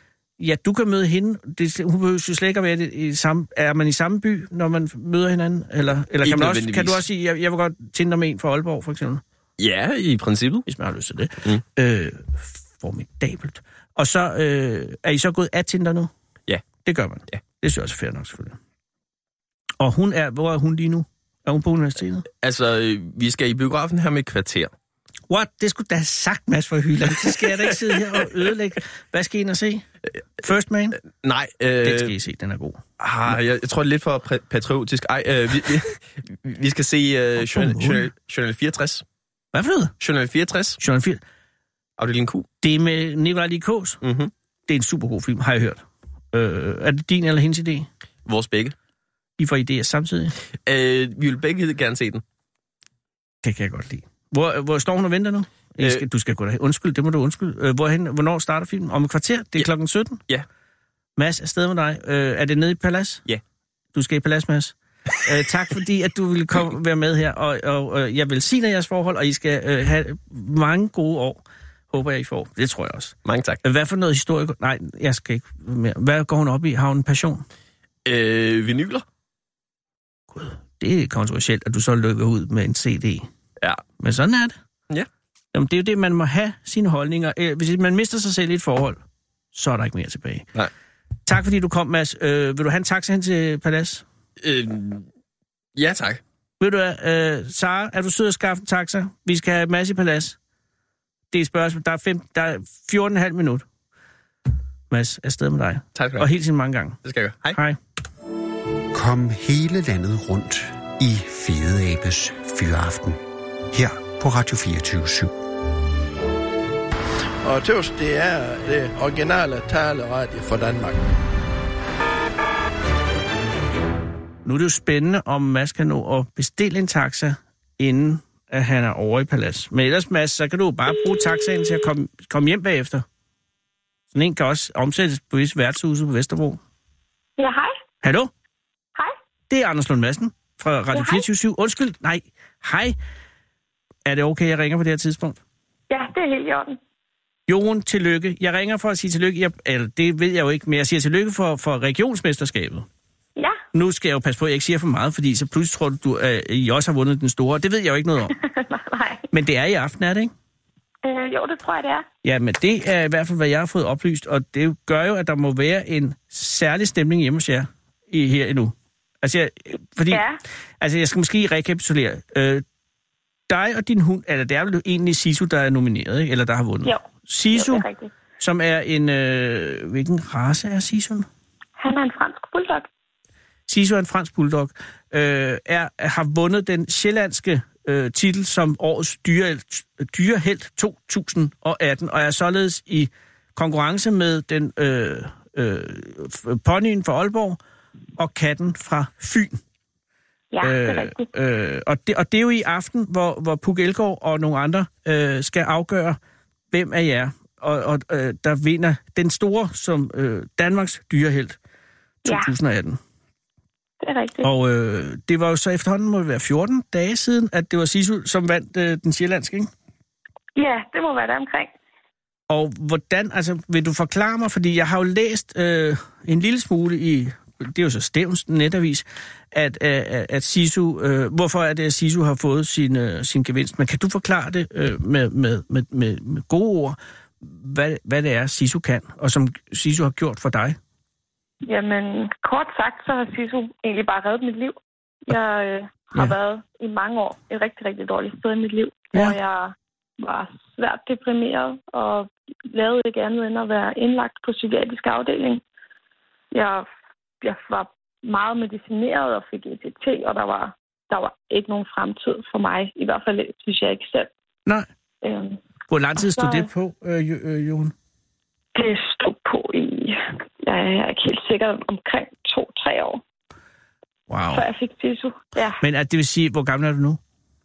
ja, du kan møde hende. Det, hun behøver jo slet ikke at være i det, i samme, er man i samme by, når man møder hinanden? Eller, eller Ikke kan, man også, kan nødvendigvis. du også sige, jeg, jeg vil godt tinde med en fra Aalborg, for eksempel? Ja, i princippet. hvis man har lyst til det. Mm. Øh, formidabelt. Og så øh, er I så gået af Tinder nu? Ja. Det gør man. Ja. Det synes jeg også er fair nok, selvfølgelig. Og hun er, hvor er hun lige nu? Er hun på universitetet? Altså, øh, vi skal i biografen her med et kvarter. What? Det skulle da have sagt, Mads for Hyland. Så skal jeg da ikke sidde her og ødelægge. Hvad skal I ind og se? First Man? Nej, øh, Den skal I se, den er god. Ah, jeg, jeg tror, det er lidt for præ- patriotisk. Ej, øh, vi, vi, vi skal se øh, journal, journal, journal 64. Hvad for noget? Journal 64, John Field. afdeling Q. Det er med Nicolai Likos. Mm-hmm. Det er en super god film, har jeg hørt. Øh, er det din eller hendes idé? Vores begge. I får idéer samtidig? Øh, vi vil begge gerne se den. Det kan jeg godt lide. Hvor, hvor står hun og venter nu? Øh. Øh. Skal, du skal gå derhen. Undskyld, det må du undskylde. Øh, hvorhen, hvornår starter filmen? Om et kvarter? Det er Ja. ja. klokken 17? Ja. Mads, afsted med dig. Øh, er det nede i Palas? Ja. Du skal i Palas, Mads. øh, tak fordi, at du ville komme, være med her, og, og øh, jeg velsigner jeres forhold, og I skal øh, have mange gode år, håber jeg, I får. Det tror jeg også. Øh, Mange tak. Hvad for noget historie... Nej, jeg skal ikke mere. Hvad går hun op i? Har hun en passion? Øh, vinyler? Det er kontroversielt, at du så lukker ud med en CD. Ja. Men sådan er det. Ja. Jamen, det er jo det, man må have sine holdninger. Øh, Hvis man mister sig selv i et forhold, så er der ikke mere tilbage. Nej. Tak fordi du kom, Mads. Øh, vil du have en taxa hen til Palas? Øh, ja, tak. Ved du hvad, øh, Sara, er du sød at skaffe en taxa? Vi skal have Mads i Palas. Det er et spørgsmål. Der er, fem, der er 14,5 minut. Mads, afsted med dig. Tak skal du Og have. helt sin mange gange. Det skal jeg gøre. Hej. Hej. Kom hele landet rundt i Fede Abes Fyraften. Her på Radio 24 7. Og tøvs, det er det originale taleradio for Danmark. Nu er det jo spændende, om Mads kan nå at bestille en taxa, inden at han er over i palads. Men ellers, Mads, så kan du jo bare bruge taxaen til at komme, komme hjem bagefter. Sådan en kan også omsættes på visse værtshuse på Vesterbro. Ja, hej. Hallo? Hej. Det er Anders Lund Madsen fra Radio hej. 24 Undskyld, nej. Hej. Er det okay, jeg ringer på det her tidspunkt? Ja, det er helt i orden. Jon, tillykke. Jeg ringer for at sige tillykke. Jeg, eller, det ved jeg jo ikke, men jeg siger tillykke for, for regionsmesterskabet. Ja, Nu skal jeg jo passe på, at jeg ikke siger for meget, fordi så pludselig tror du, du øh, I også har vundet den store. Det ved jeg jo ikke noget om. nej. Men det er i aften, er det ikke? Øh, jo, det tror jeg, det er. Ja, men det er i hvert fald, hvad jeg har fået oplyst, og det gør jo, at der må være en særlig stemning hjemme hos jer i, her endnu. Altså, jeg, fordi, Ja. altså, jeg skal måske rekapitulere. Øh, dig og din hund, eller det er vel egentlig Sisu, der er nomineret, ikke? eller der har vundet? Jo. Sisu, Jo, det er rigtigt. som er en... Øh, hvilken race er Sisu? Han er en fransk bulldog. Sisu er en fransk bulldog, øh, er, har vundet den sjællandske øh, titel som årets dyrehelt, dyrehelt 2018, og er således i konkurrence med den øh, øh, f- ponyen fra Aalborg og katten fra Fyn. Ja, Ah, det er Øh, rigtigt. øh, og, det, og det er jo i aften, hvor, hvor Puk Elgård og nogle andre øh, skal afgøre, hvem af jer, og, og øh, der vinder den store som øh, Danmarks dyrehelt Ja. 2018. Det er rigtigt. Og øh, det var jo så efterhånden, må det være 14 dage siden, at det var Sisu, som vandt øh, den sjællandske, ikke? Ja, det må være der omkring. Og hvordan, altså vil du forklare mig, fordi jeg har jo læst øh, en lille smule i, det er jo så Stævns netavis, at, øh, at at Sisu, øh, hvorfor er det, at Sisu har fået sin, øh, sin gevinst? Men kan du forklare det øh, med, med, med, med, med gode ord, hvad, hvad det er, Sisu kan, og som Sisu har gjort for dig? Jamen, kort sagt, så har Sisu egentlig bare reddet mit liv. Jeg øh, har Ja. ja. været i mange år et rigtig, rigtig dårligt sted i mit liv, Ja. ja. hvor jeg var svært deprimeret og lavede ikke andet end at være indlagt på psykiatrisk afdeling. Jeg, jeg var meget medicineret og fik ECT, og der var, der var ikke nogen fremtid for mig. I hvert fald synes jeg ikke selv. Nej. Øhm, Hvor lang tid stod Nej. det på, øh, Jo- øh, Jon? det stod på i, jeg er ikke helt sikker, omkring to-tre år, Wow. før jeg fik Sisu. Ja. Men at det vil sige, hvor gammel er du nu?